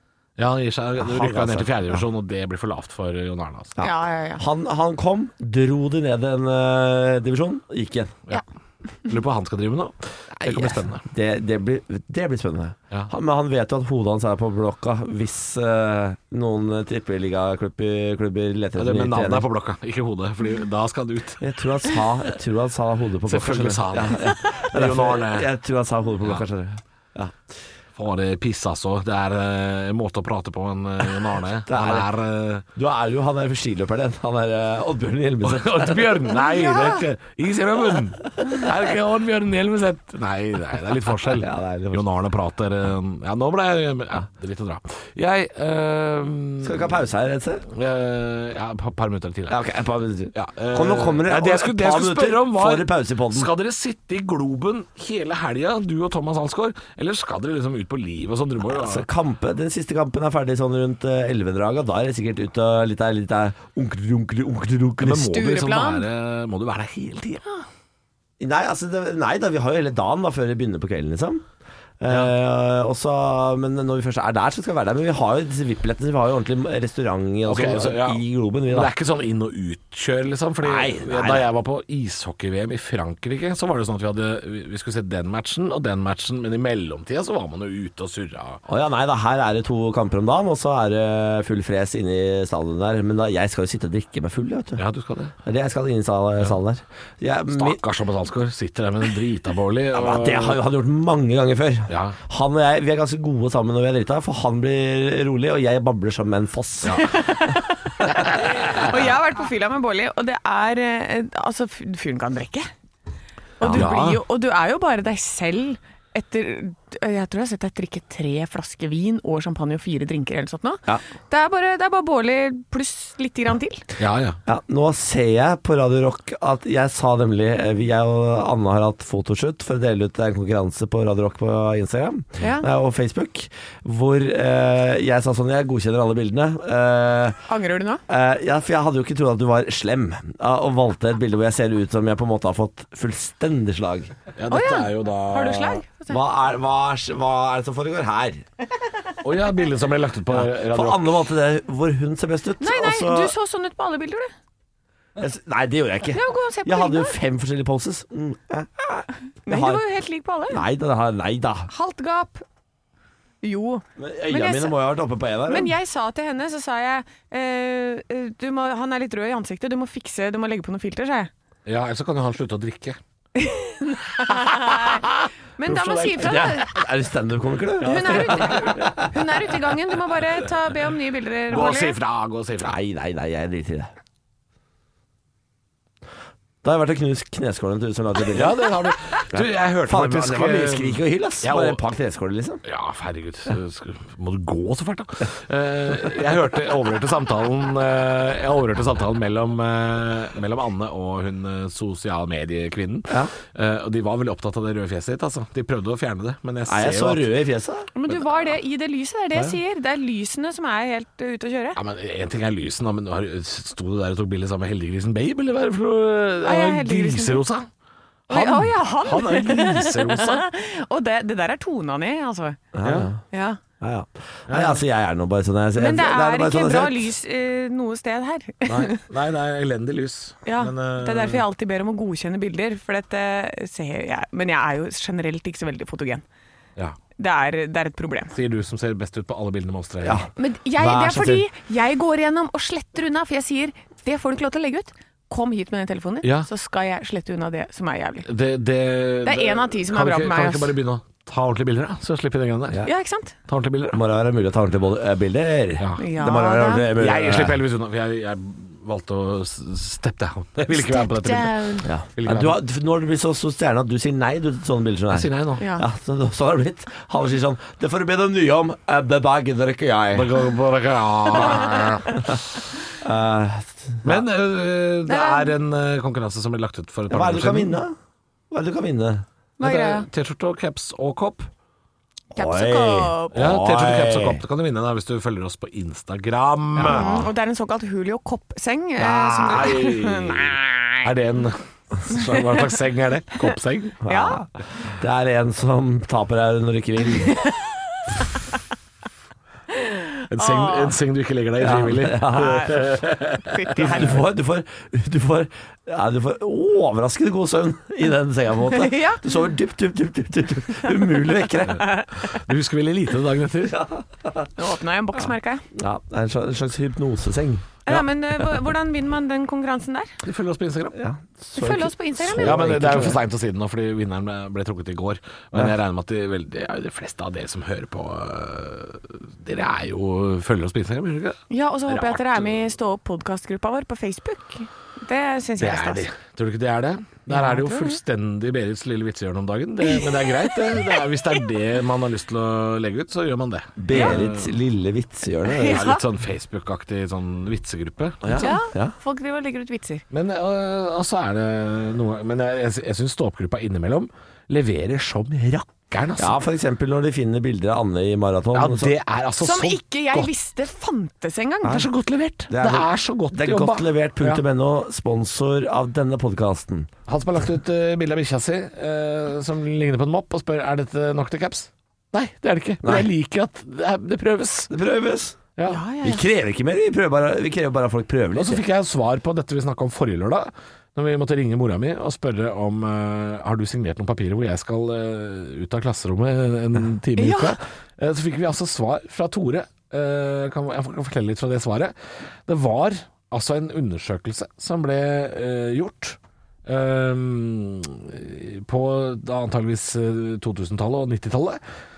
ja, han gir seg Han, rykka ned altså. til fjerdedivisjon, og det blir for lavt for Jon Arne. Altså. Ja. Ja, ja, ja. Han, han kom, dro de ned en eh, divisjon, gikk igjen. Lurer på hva han skal drive med nå. Det kan bli spennende. Det, det, blir, det blir spennende. Ja. Han, men han vet jo at hodet hans er på blokka hvis eh, noen tippeligaklubber klubber leter Ja, etter det, ny men navnet er trener. på blokka, ikke hodet. Fordi da skal han ut. Jeg tror han sa, jeg tror han sa hodet på blokka. Selvfølgelig sa skjønner han du. det. Det er Jon derfor- Arne. Jeg tror han sa hodet på blokka. skjønner du. Fare piss, altså. Det er eh, en måte å prate på en eh, Jon Arne. er Han er eh, Du er jo han der skiløperen din. Han er eh, Oddbjørn Hjelmeset. Oddbjørn! Nei, det er ikke Is i rømmen! Er det ikke Oddbjørn Hjelmeset? Nei, nei, det er litt forskjell. Ja, det er litt forskjell. Jon Arne prater eh, Ja, nå ble jeg ja, Det er litt å dra. Jeg eh, Skal vi ikke ha pause her et sted? eh, Ja, et par minutter til. Ja, ok, et par minutter. Ja, eh, Kom, nå kommer det, nei, det jeg skulle, det jeg et par skulle minutter spørre om var Får du pause i podden? Skal dere sitte i Globen hele helga, du og Thomas Alsgaard? Eller skal dere liksom ut på livet og sånn? Dere må jo- Altså, kampe, den siste kampen er ferdig sånn rundt eh, 11-draget. Da er det sikkert ut og litt av litt av onkel, onkel, onkel, Men onkel. må du, liksom Stureplan? være, må du være der hele tida? Nei, altså, det, nei da, vi har jo hele dagen da før vi begynner på kvelden, liksom. Eh, og så- men når vi først er der, så skal vi være der. Men vi har jo disse VIP-billettene. Vi har jo ordentlig restaurant i- altså, Ok, så, ja. i Globen. Vi, Men det da. er ikke sånn inn- og utkjør, liksom? Fordi Nei, Da nei, nei. jeg var på ishockey-VM i Frankrike, så var det sånn at vi, hadde, vi- vi skulle se den matchen og den matchen, men i mellomtida så var man jo ute og surra. Å ja, nei da, her er det to kamper om dagen, og så er det full fres inne i stadion der. Men da, jeg skal jo sitte og drikke meg full, vet du. Ja, du skal det. Det er det jeg skal inn i sal- salen der. Jeg, min, Stakkars Thomas Alsgaard sitter der med en drita Bårli. Ja, men det har jo han gjort mange ganger før. Ja. Han og jeg vi er ganske gode sammen når vi er drita, for han blir rolig, og jeg babler som en foss. Og jeg har vært på fylla med Bårli, og det er eh, Altså, f- fyren kan drikke. Og du, Ja. blir jo, og du er jo bare deg selv etter Jeg tror jeg har sett deg drikke tre flasker vin og champagne og fire drinker eller noe sånt nå. Ja. Det er bare, det er bare Bårli pluss litt grann til. Ja, ja. Ja, nå ser jeg på Radio Rock at jeg sa nemlig eh, vi- Jeg og Anne har hatt fotoshoot for å dele ut en konkurranse på Radio Rock på Instagram Ja. eh, og Facebook, hvor eh, jeg sa sånn Jeg godkjenner alle bildene. Eh, Angrer du nå? Eh, ja, for jeg hadde jo ikke trodd at du var slem, ja, og valgte et bilde hvor jeg ser ut som jeg på en måte har fått fullstendig slag. ja Å dette ja. er jo da Har du slag? Altså, Få se. Hva er, hva, er, hva er det som foregår her? Å ja, bildet som ble lagt ut på Radio For Rock. Anne valgte det hvor hun ser best ut. Nei, nei, og så- du så sånn ut på alle bilder, du. Jeg s- Nei, det gjorde jeg ikke. Ja, gå og se på Jeg hadde jo ribba. fem forskjellige poses. Mm. eh. Nei, Jeg du har, var jo helt lik på alle. nei da, det har- nei da. Halvt gap. Jo. Men Men Øya jeg mine sa- må jo ha vært oppe på en her. Men ja. jeg sa til henne, så sa jeg eh, eh, du må, Han er litt rød i ansiktet, du må fikse, du må legge på noe filter, sa jeg. Ja, ellers så kan jo han slutte å drikke. Men da må jeg si ifra, da. Det- Er du standup-komiker, du? Hun er, ute, hun er ute i gangen, du må bare ta, be om nye bilder. Gå og si Molly. ifra, gå og si ifra. Nei, nei, nei, jeg driter i det. Da har jeg vært og knust kneskålen til hun som lagde bildet. Ja, det har du. Du, jeg hørte Faen, det var- faktisk det var mye eh, skrik og hyll, ass. Ja, Bare og- et par kneskåler, liksom. Ja, herregud. Skal- Må du gå så fælt, da? Eh, Jeg hørte, overhørte samtalen eh, Jeg overhørte samtalen mellom, eh, mellom Anne og hun eh, sosialmediekvinnen. Ja. Eh, Og de var veldig opptatt av det røde fjeset ditt, altså. De prøvde å fjerne det, men jeg Er ser jeg så jo at rød i fjeset? Men du var det i det lyset, det er det jeg sier. Det er lysene som er helt eh, ute å kjøre. ja, men En ting er lysen, da, men har- sto du der og tok bilde sammen med Heldiggrisen Babe, eller hva er det for noe? Nei, jeg er Han er Heldiggrisen. Griserosa. Oi, å ja, han. han er griserosa. Og det, det der er tona ni, altså. Ja, ja. Ja. Ja, ja. Nei, altså, jeg er nå bare sånn jeg, Men det jeg- er bare ikke sånn jeg bra ser ut. lys eh, noe sted her. Nei, nei, det er elendig lys. Ja, Men, eh, Det er derfor jeg alltid ber om å godkjenne bilder. For dette ser jeg, men jeg er jo generelt ikke så veldig fotogen. ja. Det er, det er et problem. Sier du som ser best ut på alle bildene med oss tre. Ja. Men jeg, Vær det er så fordi jeg går igjennom og sletter unna, for jeg sier det får du ikke lov til å legge ut. Kom hit med den telefonen din, Ja. så skal jeg slette unna det som er jævlig. Det, det, Det er en av ti som kan er bra ikke, på meg, Kan vi ass. ikke bare begynne å ta ordentlige bilder, da? Så slipper vi den gangen der. Ja, ikke sant? Ta ordentlige bilder. Må da være mulig å ta ordentlige både- eh, bilder? Ja. Ja, det må da være da. ordentlig mulig. Jeg slipper heldigvis unna, for jeg, jeg valgte å s- step down. Jeg ville ikke være med på dette bildet. Down. Ja. Vil ikke Ja, du har, du- nå har du blitt så stor stjerne at du sier nei du, til sånne bilder som det Jeg sier nei nå. Ja. Ja, så, sånn har det blitt. Han sier sånn Det får du be dem nye om. Eh, Det bare gidder ikke jeg. Det går bare ikke- Ja. Eh, Men øh, det er en øh, konkurranse som ble lagt ut for et hva par er det du kan vinne? Hva er det du kan vinne? Hva er Det er greia? T-skjorte og caps og kopp. Caps Oi. og kopp. Ja, T-skjorte, caps og Oi. kopp. Det kan du vinne da, hvis du følger oss på Instagram. Mm, og det er en såkalt Hulio Kopp-seng. eh, som du- Nei. Er det en Hva slags seng er det? Koppseng? Ja. Det er en som taper deg når du ikke vil. En seng, en seng du ikke legger deg i frivillig? Fytti Du, du helvete. får, du får, du får, ja, du får overraskende god søvn i den senga, på en måte. Ja. Du sover dypt, dypt, dypt. dypt, dypt, dypt. Umulig vekkere. Du husker veldig lite dagen etter? Nå åpna jeg en boks, merka jeg. Ja, det er en slags- en slags hypnoseseng. Ja, men eh, hv- hvordan vinner man den konkurransen der? Du følger oss på Instagram. Ja, så Følg enkelt. oss på Instagram, Så Ja, men det, det er jo enkelt. for seint å si det nå, fordi vinneren ble- ble trukket i går. Men jeg regner med at de, vel, det er jo de fleste av dere som hører på øh, Dere er jo følger oss på Instagram, gjør dere ikke? Ja, og så håper jeg at dere Rart. er med i Stå opp podkastgruppa vår på Facebook. Det syns Det jeg er er de. stas. Tror du ikke det er det? Der Ja, er det jo jeg tror det. fullstendig Berits lille vitsehjørne om dagen. Det, men det er greit, det. det er, hvis det er det man har lyst til å legge ut, så gjør man det. Berits lille vitsehjørne. Det er litt sånn Facebook-aktig sånn vitsegruppe. Ja, Ja. folk driver og legger ut vitser. Men øh, altså er det noe Men jeg, jeg, jeg syns stå-opp-gruppa innimellom leverer som rakkeren, altså. Ja, for eksempel når de finner bilder av Anne i maraton. Ja, så- det er altså Som så ikke jeg godt. visste fantes engang. Det er så godt levert. Det er er, godt- så godt det er jobba. godt levert. Punktum NO, sponsor av denne podkasten. Ja. Han som har lagt ut uh, bilde av bikkja si eh, som ligner på en mopp, og spør er dette nok til caps. Nei, det er det ikke. Men Nei. jeg liker at det, er, det prøves. Det prøves. Ja. Ja, ja, Vi ja. krever ikke mer, vi, prøver bare, vi krever bare at folk prøver Og så litt. fikk jeg svar på dette vi snakka om forrige lørdag. Når vi måtte ringe mora mi og spørre om eh, har du signert noen papirer hvor jeg skal eh, ut av klasserommet en time i Ja. uka. Eh, så fikk vi altså svar fra Tore. Eh, kan, jeg kan fortelle litt fra det svaret. Det var altså en undersøkelse som ble eh, gjort. eh, på da antageligvis eh, 2000-tallet og 90-tallet.